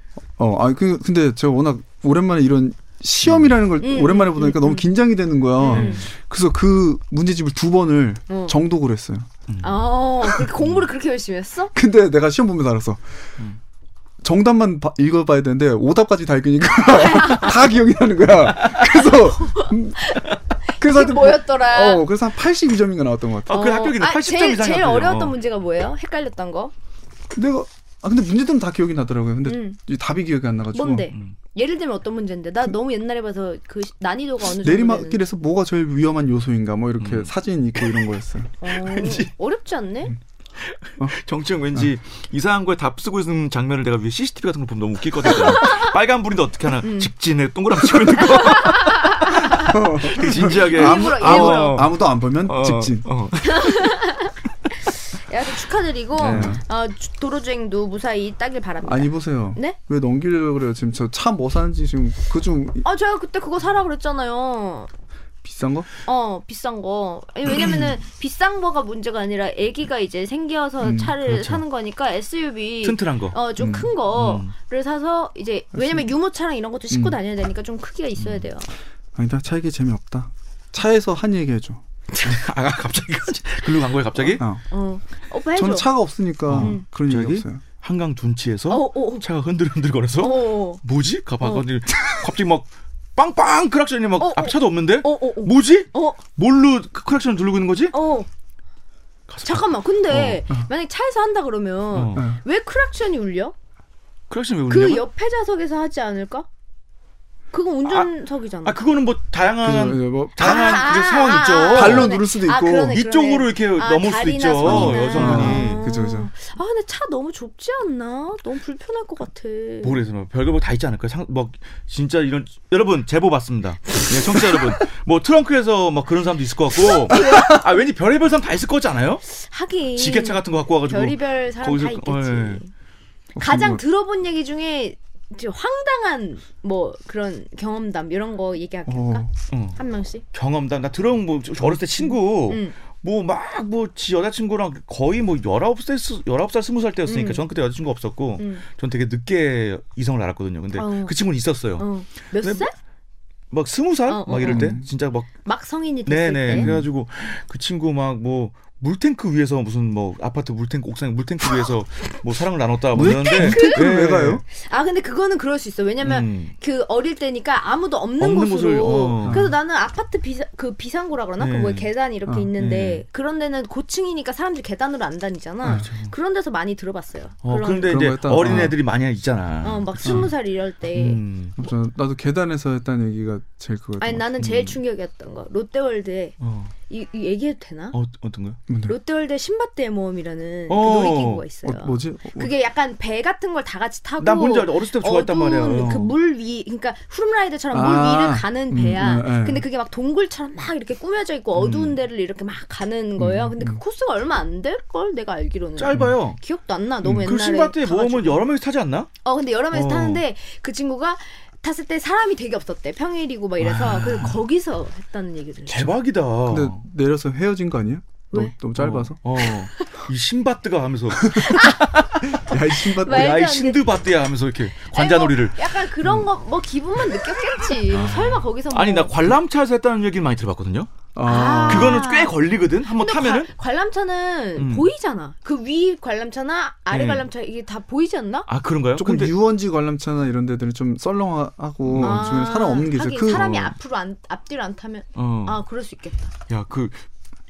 어, 아니 그 근데 제가 워낙 오랜만에 이런 시험이라는 걸 음, 오랜만에 음, 보니까 음, 너무 음. 긴장이 되는 거야. 음. 그래서 그 문제집을 두 번을 어. 정독을 했어요. 음. 어, 그렇게 공부를 그렇게 열심히 했어? 근데 내가 시험 보면서 알았어. 음. 정답만 봐- 읽어봐야 되는데 오답까지 다 읽으니까 다 기억이 나는 거야. 그래서 음, 그래서 이게 하여튼 뭐였더라? 어, 그래서 한 82점인가 나왔던 것 같아. 아, 그 합격이네. 아, 80점 제일, 이상 제일 합격이네. 어려웠던 어. 문제가 뭐예요? 헷갈렸던 거? 내가 아 근데 문제들은 다 기억이 나더라고요. 근데 음. 이 답이 기억이 안 나가지고. 뭔데? 음. 예를 들면 어떤 문제인데 나 너무 옛날에 봐서 그 시- 난이도가 어느 정도 내리막길에서 뭐가 제일 위험한 요소인가 뭐 이렇게 음. 사진 있고 이런 거였어요. 되는지. 어, 어렵지 않네? 정치형 왠지 이상한 거에 답 쓰고 있는 장면을 내가 위에 CCTV 같은 걸 보면 너무 웃기거든요. 빨간 불인데 어떻게 하나 직진에 동그라미 치고 있는 거. 되게 진지하게 일부러, 아무- 일부러. 아무- 아무도 안 보면 어, 직진. 어. 여하튼 축하드리고 네. 어, 주- 도로주행도 무사히 따길 바랍니다. 아니 보세요. 네? 왜 넘기려고 그래요? 지금 저 차 뭐 사는지 지금 그 좀 아 제가 그때 그거 사라 그랬잖아요. 비싼 거? 어 비싼 거 아니, 왜냐면은 비싼 거가 문제가 아니라 아기가 이제 생겨서 음, 차를 그렇죠. 사는 거니까 SUV 튼튼한 거. 어 좀 큰 거를 사서 이제 왜냐면 유모차랑 이런 것도 싣고 다녀야 되니까 좀 크기가 있어야 돼요. 아니다 차 얘기 재미없다. 차에서 한 얘기 해줘. 아 갑자기 글로 간 거예요 갑자기? 어. 어 오빠 해줘. 어. 저는 차가 없으니까 음. 그런 얘기 저기? 없어요. 한강 둔치에서 어어어 차가 흔들흔들 거려서 어어어 뭐지? 가봐. 어. 근데 갑자기 막 빵빵 크락션이 막 어, 어. 앞차도 없는데 어어어 뭐지? 어, 뭘로 그 크- 크락션을 누르고 있는 거지? 어. 가서 잠깐만 근데 만약에 차에서 한다 그러면 어. 어. 왜 크락션이 울려? 크락션 왜 그 울리냐고? 옆에 좌석에서 하지 않을까? 그건 운전석이잖아. 아 그거는 뭐 다양한 그죠? 이제 뭐 다양한 아, 그게 아, 상황이 아, 있죠. 아, 발로 그러네. 누를 수도 아, 있고. 그러네, 이쪽으로 그러네. 이렇게 아, 넘을 수도 다리나 있죠. 어, 손이나. 여성분이. 아. 그죠, 그죠. 아 근데 차 너무 좁지 않나? 너무 불편할 것 같아. 모르겠어. 뭐 별거 뭐 다 있지 않을까요? 상, 뭐 진짜 이런 여러분 제보 받습니다. 네, 청취자 여러분. 뭐 트렁크에서 막 그런 사람도 있을 것 같고. 아 왠지 별의별 사람 다 있을 것 같지 않아요? 하긴 지게차 같은 거 갖고 와가지고. 예. 별의별 사람 거기서- 다 있겠지. 어, 예. 가장 뭐- 들어본 얘기 중에 이제 황당한 뭐 그런 경험담 이런 거 얘기할까? 어. 어. 한 명씩. 경험담 나 들어온 뭐 저- 저 어렸을 때 친구 음. 뭐 막 뭐 지 여자친구랑 거의 뭐 19살, 스- 19살, 20살 때였으니까 음. 전 그때 여자친구 없었고 음. 전 되게 늦게 이성을 알았거든요. 근데 어. 그 친구는 있었어요. 어. 몇 네, 살? 막 스무 살? 어, 어, 막 이럴 어. 때? 진짜 막 막 성인이 됐을 네네. 때. 그래가지고 그 친구 막 뭐 물탱크 위에서 무슨 뭐 아파트 물탱크 옥상 물탱크 위에서 뭐 사랑을 나눴다 뭐 이러는데 물탱크를 왜 가요? 아 근데 그거는 그럴 수 있어. 왜냐면 음. 그 어릴 때니까 아무도 없는, 없는 곳을, 곳으로. 어. 그래서 나는 아파트 비상 그 비상구라 그러나 네. 그뭐 계단 이렇게 어, 있는데 네. 그렇죠. 그런 데는 고층이니까 사람들이 계단으로 안 다니잖아. 그런 데서 많이 들어봤어요. 어, 그런 그런데 이제 그런 거였다. 어린 애들이 많이 있잖아. 어막 뭐, 예. 스무 살 이럴 때. 음. 저- 나도 계단에서 했다는 얘기가 제일 그거였던 아니 것 같아요. 나는 음. 제일 충격이었던 거 롯데월드에 어. 이, 이 얘기해도 되나? 어, 어떤 거요? 뭔데? 롯데월드에 신밧드의 모험이라는 어. 그 놀이기구가 있어요. 어, 뭐지? 어, 그게 약간 배 같은 걸 다 같이 타고 나 뭔지 알아. 어렸을 때 좋아했단 말이야. 그물 위, 그러니까 후룸라이드처럼 아, 물 위를 가는 음, 배야. 음, 네. 근데 그게 막 동굴처럼 막 이렇게 꾸며져 있고 어두운 음. 데를 이렇게 막 가는 거예요. 근데 그 코스가 얼마 안 될 걸 내가 알기로는. 짧아요. 기억도 안 나. 음. 너무 옛날에. 그 신밧드의 가가지고. 모험은 여러 명이 타지 않나? 어 근데 여러 명이서 어. 타는데 그 친구가 탔을 때 사람이 되게 없었대. 평일이고 막 이래서 그래서 거기서 했다는 얘기를. 아. 대박이다. 근데 내려서 헤어진 거 아니에요? 너무, 왜? 너무 짧아서? 어, 어. 이 신밧드가 하면서 어. 야이 신발 왜? 말도 야이 안 돼. 신드밧드야 하면서 이렇게 관자놀이를 아니, 뭐 약간 그런 거 뭐 기분만 느꼈겠지. 설마 거기서 뭐 아니 나 관람차에서 했다는 얘기는 많이 들어봤거든요. 아, 아. 그거는 꽤 걸리거든. 근데 한번 뭐 타면은 관- 관람차는 음. 보이잖아. 그 위 관람차나 아래 네. 관람차 이게 다 보이지 않나? 아 그런가요? 조금 근데 유원지 관람차나 이런 데들은 좀 썰렁하고 아, 주변에 사람 없는 게 있어요. 하긴 그 사람이 어. 앞으로 안 앞뒤로 안 타면 어. 아 그럴 수 있겠다. 야 그